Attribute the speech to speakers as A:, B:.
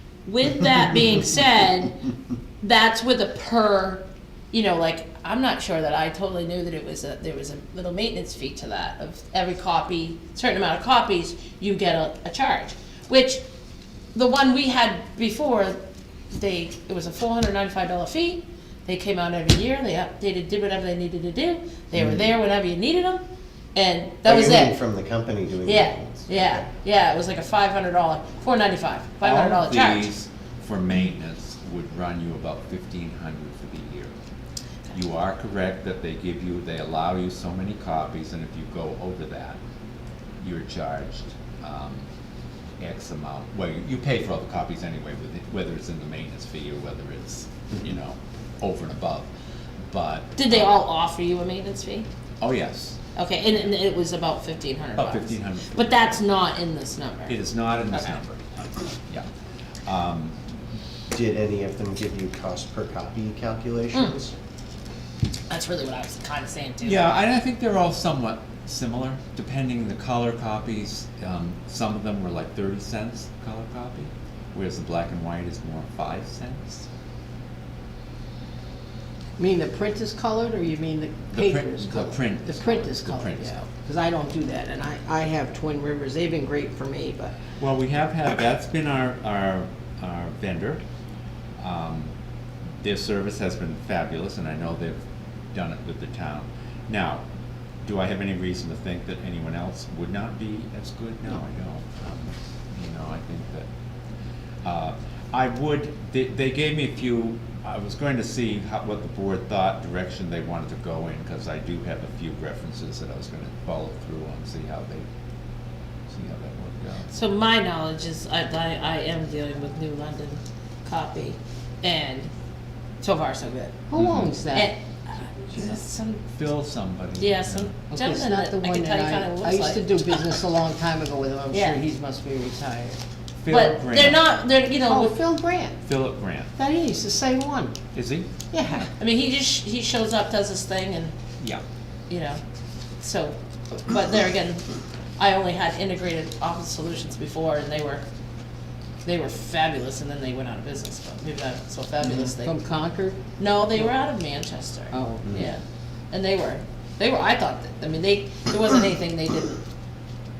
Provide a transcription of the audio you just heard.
A: with that being said, that's with a per, you know, like, I'm not sure that I totally knew that it was a, there was a little maintenance fee to that of every copy, certain amount of copies, you get a, a charge, which the one we had before, they, it was a four hundred ninety-five dollar fee. They came out every year, they updated, did whatever they needed to do, they were there whenever you needed them, and that
B: Oh,
A: was
B: you mean
A: it.
B: From the company doing.
A: Yeah,
B: maintenance.
A: yeah, yeah, it was like a five hundred dollar, four ninety-five, five hundred dollar
C: All of
A: charge.
C: these for maintenance would run you about fifteen hundred for the year. You are correct that they give you, they allow you so many copies, and if you go over that, you're charged, um, X amount. Well, you- you pay for all the copies anyway, with it- whether it's in the maintenance fee or whether it's, you know, over and above, but.
A: Did they all offer you a maintenance fee?
C: Oh, yes,
A: Okay, and, and it was about fifteen hundred
C: about
A: bucks.
C: fifteen hundred.
A: But that's not in this number.
C: It is not in this
A: Okay.
C: number, yeah. Um,
B: Did any of them give you cost per copy calculations?
A: Mm. That's really what I was kinda saying too.
C: Yeah, and I think they're all somewhat similar, depending the color copies. Um, some of them were like thirty cents color copy, whereas the black and white is more five cents.
D: You mean the print is colored, or you mean the
C: The
D: paper
C: print-
D: is
C: the
D: colored?
C: print
D: The
C: is
D: print
C: colored.
D: is
C: The
D: colored,
C: print is
D: yeah,
C: colored.
D: because I don't do that, and I, I have Twin Rivers, they've been great for me, but
C: Well, we have had, that's been our, our, our vendor. Um, Their service has been fabulous, and I know they've done it with the town. Now, do I have any reason to think that anyone else would not be as good? No, I don't. Um, You know, I think that, uh, I would, they, they gave me a few, I was going to see how, what the board thought, direction they wanted to go in, because I do have a few references that I was gonna follow through on, see how they, see how that worked out.
A: So my knowledge is, I, I, I am dealing with New London copy, and so far so good.
D: who
C: Mhm.
D: owns that?
A: And, uh, is this some,
C: Fill somebody.
A: yeah, some
D: Okay, it's
A: gentleman
D: not
A: that
D: the
A: I
D: one
A: can tell you
D: that
A: kinda looks
D: I,
A: like.
D: I used to do business a long time ago with him, I'm
A: Yeah.
D: sure he must be retired.
C: Phil
A: But
C: Grant.
A: they're not, they're, you know,
D: Oh,
A: with-
D: Phil Brandt,
C: Philip Grant.
D: that is, the same one,
C: Is he?
D: yeah.
A: I mean, he just, he shows up, does his thing, and
C: Yeah.
A: you know, so, but there again, I only had integrated office solutions before and they were, they were fabulous and then they went out of business, but maybe not so fabulous they,
D: From Concord?
A: no, they were out of Manchester.
D: Mm-hmm. Oh.
A: Yeah, and they were, they were, I thought that, I mean, they, there wasn't anything they didn't,